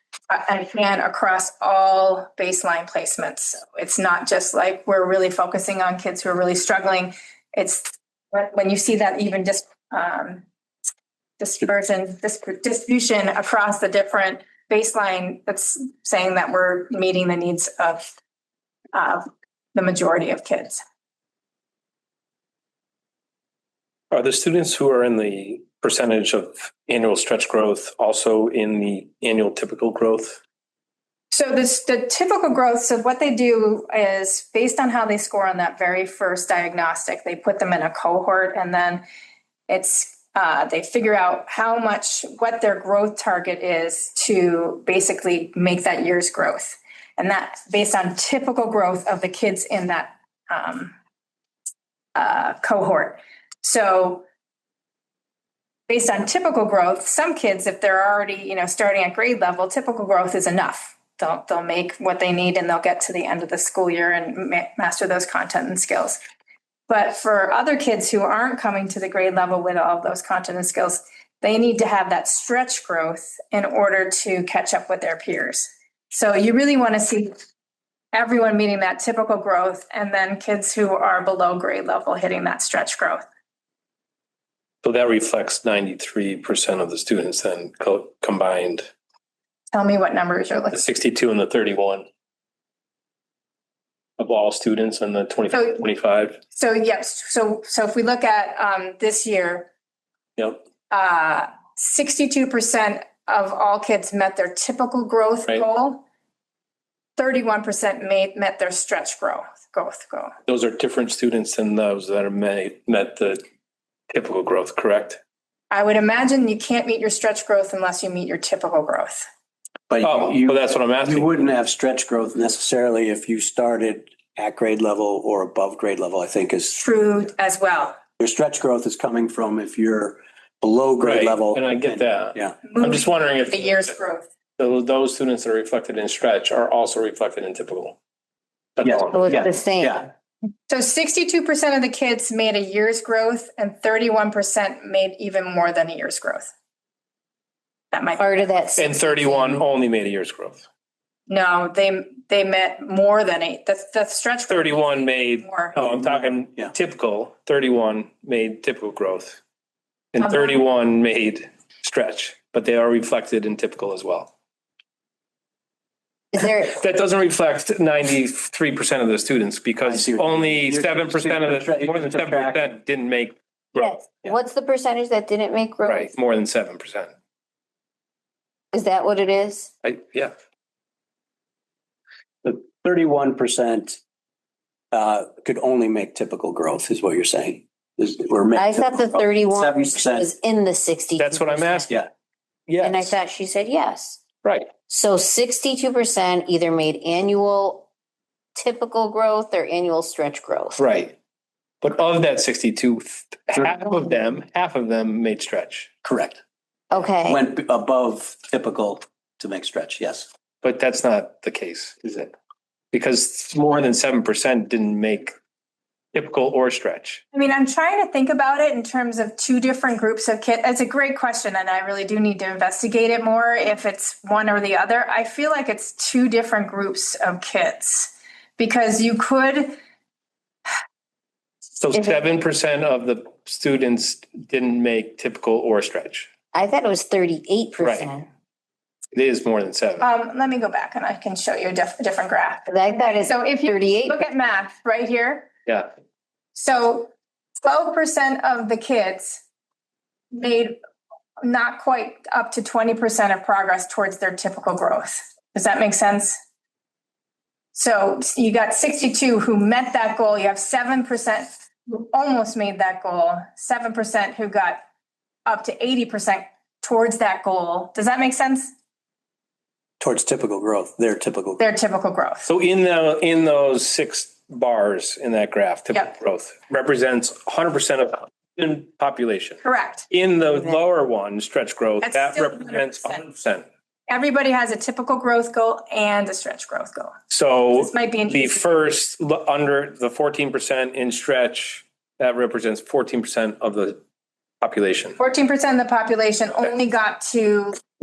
uh, Again, across all baseline placements. So It's not just like we're really focusing on kids who are really struggling. It's when, when you see that even just um, dispersion, dis- distribution across the different baseline, that's saying that we're meeting the needs of uh, the majority of kids. Are the students who are in the percentage of annual stretch growth also in the annual typical growth? So this, the typical growth, so what they do is based on how they score on that very first diagnostic, they put them in a cohort and then it's, uh, they figure out how much, what their growth target is to basically make that year's growth. And that, based on typical growth of the kids in that, um, uh, cohort. So based on typical growth, some kids, if they're already, you know, starting at grade level, typical growth is enough. They'll, they'll make what they need and they'll get to the end of the school year and ma- master those content and skills. But for other kids who aren't coming to the grade level with all of those content and skills, they need to have that stretch growth in order to catch up with their peers. So you really want to see everyone meeting that typical growth and then kids who are below grade level hitting that stretch growth. So that reflects ninety-three percent of the students then co- combined, Tell me what numbers you're the looking. sixty-two and the thirty-one of all students and the 25. So- So yes, so so if we look at um this year, Yep, uh sixty-two percent of all kids met their typical growth Right. goal. Thirty-one percent made met their stretch growth growth goal. those are different students than those that are ma- met the typical growth, correct? I would imagine you can't meet your stretch growth unless you meet your typical growth. Oh, But well, you, that's what I'm you asking. wouldn't have stretch growth necessarily if you started at grade level or above grade level, I think is, True as well. your stretch growth is coming from if you're below grade Right, level. And I get that. Yeah, I'm just wondering if The year's growth. tho- those students that are reflected in stretch are also reflected in typical. That's Yes. all. Well, it's Yeah, the same. yeah. So sixty-two percent of the kids made a year's growth and thirty-one percent made even more than a year's growth. That might. Part of that, And thirty-one only made a year's growth. No, they, they met more than eight, the, the stretch. goal Thirty-one was made, More. oh, I'm talking Yeah. typical, thirty-one made typical growth. And Um, Uh-huh. thirty-one made stretch, but they are reflected in typical as well. is there, That doesn't reflect ninety-three percent of the students I because see what you mean. only You're- seven percent of you're- the, you're more than seven subtracting. percent didn't make growth. yes, what's the percentage that didn't make Right, growth? more than seven percent. Is that what it is? I, yeah, thirty-one percent uh, could only make typical growth is what you're saying. Is- or make I thought the typical- thirty-one 7%. was in the sixty. that's what I'm asking. Yeah. And I Yes, thought she said yes. right. So sixty-two percent either made annual typical growth or annual stretch growth. Right. But of that sixty-two, half of them, half of them made stretch. Correct. Okay, Went b- above typical to make stretch, yes. But that's not the case, is it? Because more than seven percent didn't make typical or stretch. I mean, I'm trying to think about it in terms of two different groups of kids. It's a great question, and I really do need to investigate it more if it's one or the other. I feel like it's two different groups of kids because you could, So If it- seven percent of the students didn't make typical or stretch. I thought it was thirty-eight percent. It is more than seven. um, let me go back and I can show you a diff- different graph. I thought it's So if you thirty-eight. look at math right here, Yeah, So twelve percent of the kids made not quite up to twenty percent of progress towards their typical growth. Does that make sense? So you got sixty-two who met that goal. You have seven percent who almost made that goal, seven percent who got up to eighty percent towards that goal. Does that make sense? Towards typical growth, their typical. Their typical growth. so in the, in those six bars in that graph, typical Yep. growth represents hundred percent of the population. Correct. In the Okay. lower one, stretch growth, That's that still represents 100%. hundred percent. Everybody has a typical growth goal and a stretch growth goal. So This might be an the easy. first, lo- under the fourteen percent in stretch, that represents fourteen percent of the population, Fourteen percent of the population only got to